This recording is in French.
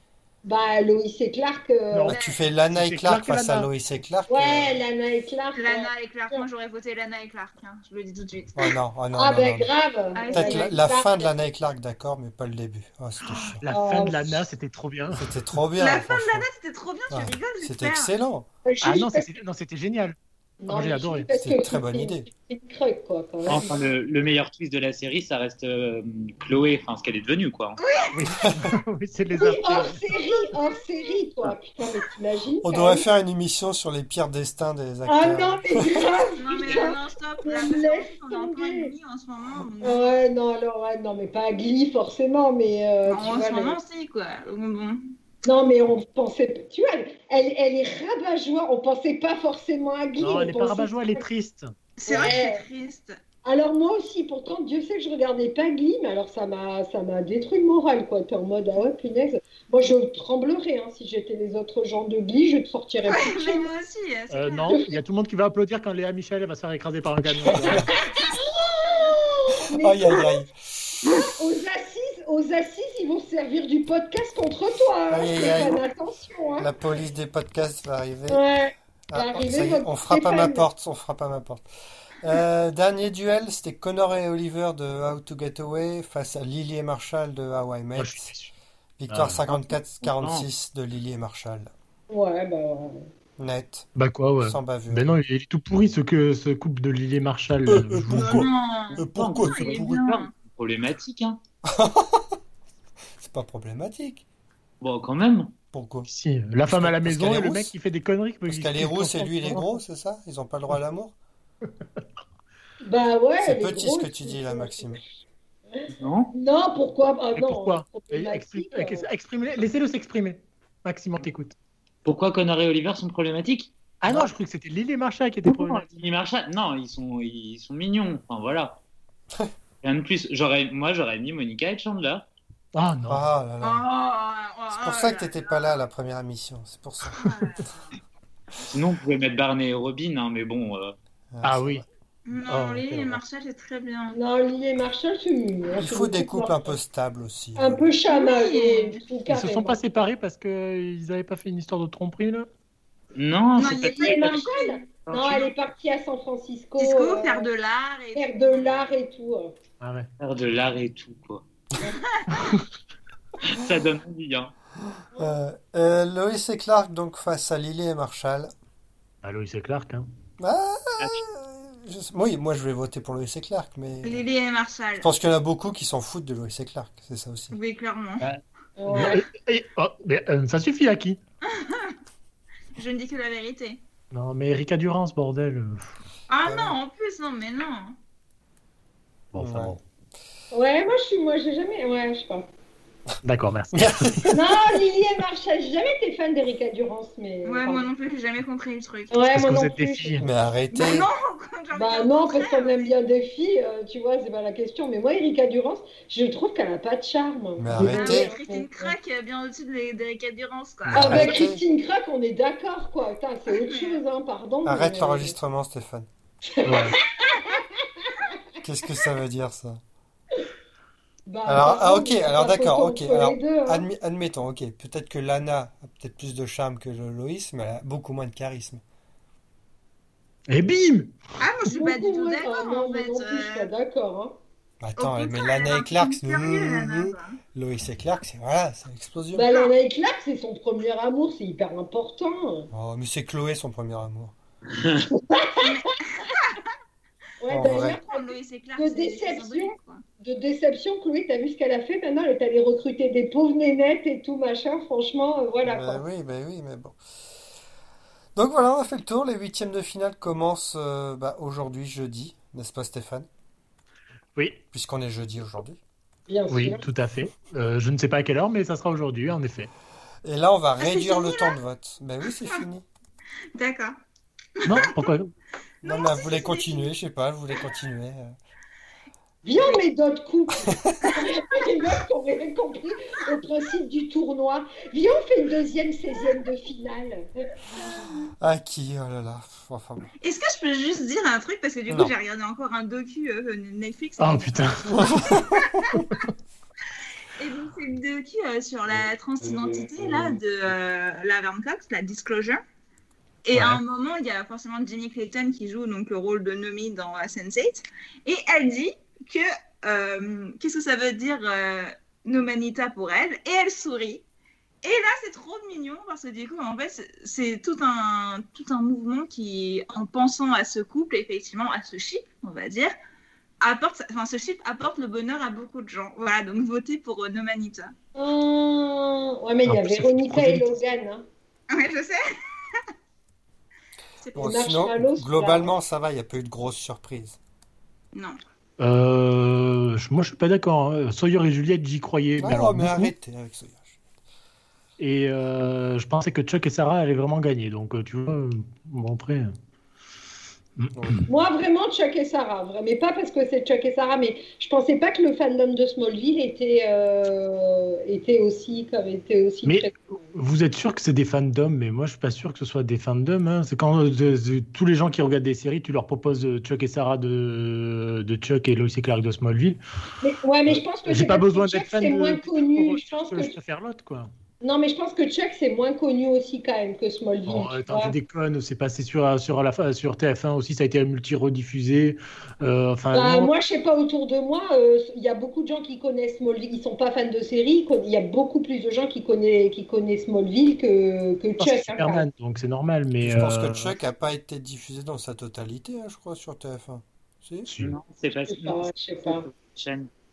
Bah, Lois et Clark. euh, Non. Bah, tu fais Lana et C'est Clark Clark et face à Lana. Lois et Clark. euh, Ouais, Lana et Clark. hein. Lana et Clark. Moi, j'aurais voté Lana et Clark. hein. Je le dis tout de suite. euh, Oh non, oh non, Ah, non, bah, non. grave. Bah, Ah, Peut-être c'est la, Lana et la Clark. fin de Lana et Clark, d'accord, mais pas le début. Oh, c'était chiant. La Oh. fin de Lana, c'était trop bien. C'était trop bien. La fin de franchement. Lana, c'était trop bien. Tu Ouais, rigoles, C'était j'espère. excellent. Ah non, c'était non, c'était génial. Non, Moi, j'ai mais adoré. juste parce C'était une que très bonne c'est- idée. C'est une croque, quoi, quand même. Enfin, le, le meilleur twist de la série, ça reste euh, Chloé, enfin, ce qu'elle est devenue, quoi. Oui, Oui, c'est les Oui, affaires. hors série, hors série, toi. Putain, mais t'imagines On quand devrait même. faire une émission sur les pires destins des acteurs. Ah Eh non, mais grave, Non, mais putain. non, stop. Là, Mais parce qu'en plus, laisse on est en plein tomber. Euh, nuit en ce moment. On- Ouais, non, alors, ouais, non, mais pas à Glee, forcément, mais. euh, en tu ce vois, le- moment, c'est quoi. Bon, bon. Non, mais on pensait. Tu vois, elle, elle est rabat-joie. On pensait pas forcément à Glee. Non, on elle est pas pensait- rabat-joie, elle est triste. C'est vrai que Ouais. c'est triste. Alors, moi aussi, pourtant, Dieu sait que je regardais pas Glee, mais alors ça m'a ça m'a détruit le moral, quoi. T'es en mode, ah ouais, punaise. Moi, je tremblerais, hein, si j'étais les autres gens de Glee, je te sortirais pas. de chez Mais moi. moi aussi. hein, c'est Euh, clair. non, il y a tout le monde qui va applaudir quand Léa Michel elle va se faire écraser par un camion. Mais Aïe, aïe, aïe. aux assises, aux assises, ils vont se servir du podcast contre toi. Hein, Aïe, aïe, aïe. Stéphane, attention. Hein. La police des podcasts va arriver. Ouais. Ah, va arriver ça y est, votre on frappe à ma Stéphane. porte, on frappe à ma porte. Euh, dernier duel, c'était Connor et Oliver de How to Get Away face à Lily et Marshall de How I Met. Moi, Ah, je suis déçu. Victoire Ah. 54-46 de Lily et Marshall. Ouais, bah. ouais. Net, Bah quoi, ouais. sans bavure. Ben non, il est tout pourri ce, que, ce couple de Lily et Marshall. là, Euh, euh, je Ah, vous- pourquoi Oh, Non. Euh, pourquoi Non, c'est il est pourri bien. Problématique, hein. C'est pas problématique. Bon, quand même. Pourquoi Si, la femme à la Parce maison qu'elle est et le rousse. mec qui fait des conneries. Parce qu'elle est rousse et lui il est gros, c'est ça Ils ont pas le droit à l'amour Bah ouais. C'est les petit gros, ce que tu c'est- dis là, Maxime. Non Non, pourquoi Ah Et non, pourquoi c'est Et exprime- problématique, euh. exprime- Laissez-le s'exprimer. Maxime, on t'écoute. Pourquoi Connor et Oliver sont problématiques Ah non, je crois que c'était Lily et Marshall qui était problématique. Lily Marshall Non, ils sont, ils sont mignons. Enfin, voilà. Rien de plus. J'aurais, moi, j'aurais mis Monica et Chandler. Ah non. Ah là Oh, là. oh, C'est pour oh ça que là t'étais là. pas là à la première émission. C'est pour ça. Sinon, on pouvait mettre Barney et Robin, hein, mais bon. euh, Ah c'est oui. vrai. Non, Oh, quelle les horreur. Marshall est très bien. Non, Lily et Marshall, c'est mieux. hein, Il c'est faut des beaucoup couples moins- un peu stables aussi. Un peu euh, Oui. chamaillés. Ils se sont pas séparés parce qu'ils n'avaient pas fait une histoire de tromperie là Non, Non, c'est il pas- y a pas Et eu Marshall pas- Non, elle est partie à San Francisco. Disco, euh, faire de l'art et faire de l'art et tout. euh. Ah ouais. faire de l'art et tout, quoi. ça donne envie, hein. Euh, euh, Lois et Clark donc face à Lily et Marshall. Bah, Ah, Lois et Clark. Hein. Ah, je sais- oui, moi je vais voter pour Lois et Clark, mais Lily et Marshall. je pense qu'il y en a beaucoup qui s'en foutent de Lois et Clark, c'est ça aussi. Oui, clairement. Ouais. Et- et- oh, mais, euh, ça suffit à qui Je ne dis que la vérité. Non, mais Erika Durance, bordel. euh, Ah Ouais. non, en plus, non, mais non. Bon, enfin, Ouais. bon. Ouais, moi, je suis, moi, j'ai jamais. Ouais, je sais pas. D'accord, merci. Non, Lily et Marshall, j'ai jamais été fan d'Erika Durance, mais. Ouais, moi non plus, j'ai jamais compris le truc. Ouais, Parce moi que vous non êtes des plus. filles. hein. Mais Bah arrêtez, non, quand j'en Bah ai non, compris, parce qu'on aime bien des filles, euh, tu vois, c'est pas la question. Mais moi, Erika Durance, je trouve qu'elle a pas de charme. Mais Ah, arrêtez. mais Christine Crack euh, bien au-dessus de- d'Erika Durance, quoi. Ah, bah, Arrêtez. Christine Crack, on est d'accord, quoi. Putain, c'est Ah autre chose, hein, pardon. arrête mais- l'enregistrement Stéphane. Ouais. Qu'est-ce que ça veut dire ça? Bah, Alors, pardon, ah, ok, mais c'est alors, pas d'accord, photo ok, entre les alors, deux, hein. Admi- admettons, ok, peut-être que Lana a peut-être plus de charme que Loïs, mais elle a beaucoup moins de charisme. Et bim Ah, moi je suis pas du Beaucoup, tout ouais. d'accord Ah, non, en moi fait. non plus, je suis euh, pas d'accord. hein. Attends, au elle met contraire, Lana Oh, elle et est Clark, c'est- mystérieuse, la nana, quoi. Loïs et Clark, c'est voilà, c'est l'explosion. Bah, Lana et Clark, c'est son premier amour, c'est hyper important. Oh, mais c'est Chloé son premier amour. Ouais, En vrai. d'ailleurs, Pour Loïs et Clark, De c'est- c'est déception. symbolique, quoi. de déception, Chloé, t'as vu ce qu'elle a fait maintenant Elle est allée recruter des pauvres nénettes et tout, machin, franchement, euh, voilà Bah quoi. oui, bah oui, mais bon. Donc voilà, on a fait le tour. Les huitièmes de finale commencent euh, bah, aujourd'hui, jeudi, n'est-ce pas Stéphane? Oui, Puisqu'on est jeudi aujourd'hui. Bien oui, sûr. tout à fait. Euh, je ne sais pas à quelle heure, mais ça sera aujourd'hui, en effet. Et là, on va Ah, c'est réduire fini, Ah. le temps de vote. Bah oui, c'est fini. D'accord. Non, pourquoi Non, Non, mais c'est elle voulait fini. continuer, je sais pas, elle voulait continuer. euh. Bien, mais d'autres couples. Les meufs qui ont rien compris au principe du tournoi. Viens, on fait une deuxième 16e de finale. À qui? Oh là là. Enfin bon. Est-ce que je peux juste dire un truc Parce que du Non. coup, j'ai regardé encore un docu euh, Netflix. Oh putain Et donc, c'est une docu euh, sur la transidentité là, de euh, Laverne Cox, la Disclosure. Et Ouais. à un moment, il y a forcément Jenny Clayton qui joue donc, le rôle de Nomi dans euh, Sense8. Et elle dit que euh, qu'est-ce que ça veut dire euh, Nomanita pour elle. Et elle sourit. Et là, c'est trop mignon parce que du coup, en fait, c'est- c'est tout un, tout un mouvement qui, en pensant à ce couple, effectivement, à ce chip, on va dire, apporte, enfin, ce chiffre apporte le bonheur à beaucoup de gens. Voilà, donc votez pour euh, Nomanita. Ah, ouais, mais il y En a plus, ça fait Véronica et prosélyte. Logan. hein. Ouais, je sais. C'est Bon, pour ça. marche à sinon, l'os, là. globalement, ça va, il n'y a pas eu de grosses surprises. Non. Euh, je- moi, je suis pas d'accord. hein. Sawyer et Juliette, j'y croyais. Non, mais alors, mais beaucoup. arrêtez avec ce gage. Et euh, je pensais que Chuck et Sarah allaient vraiment gagner. Donc, euh, tu vois, euh, bon, après. euh, Moi, vraiment, Chuck et Sarah. vra- Mais pas parce que c'est Chuck et Sarah, mais je pensais pas que le fandom de Smallville était, euh, était aussi. Comme, était aussi Mais- très- Vous êtes sûr que c'est des fandoms, mais moi, je suis pas sûr que ce soit des fandoms. hein. C'est quand euh, de- de- tous les gens qui regardent des séries, tu leur proposes euh, Chuck et Sarah de, de Chuck et Lois et Clark de Smallville. Mais- ouais, mais je pense que J'ai c'est pas parce besoin que d'être Chuck, fan c'est de- moins connu. pour- Je pense que... Je préfère l'autre, quoi. Non, mais je pense que Chuck, c'est moins connu aussi quand même que Smallville. Bon, euh, tu attends, vois. tu déconnes, c'est passé sur, euh, sur, la, fin- sur TF1 aussi, ça a été multi-rediffusé. Euh, enfin, Bah, non. moi, je sais pas, autour de moi, euh, il y a beaucoup de gens qui connaissent Smallville. Ils sont pas fans de série. ils conna- Il y a beaucoup plus de gens qui connaissent, qui connaissent Smallville que, que Parce que Chuck. c'est hein, quand même. Superman, donc c'est normal, mais. Je pense que euh, Chuck n'a pas été diffusé dans sa totalité, hein, je crois, sur TF1. Si si. Non, c'est pas Je sais pas, je sais pas. chaîne.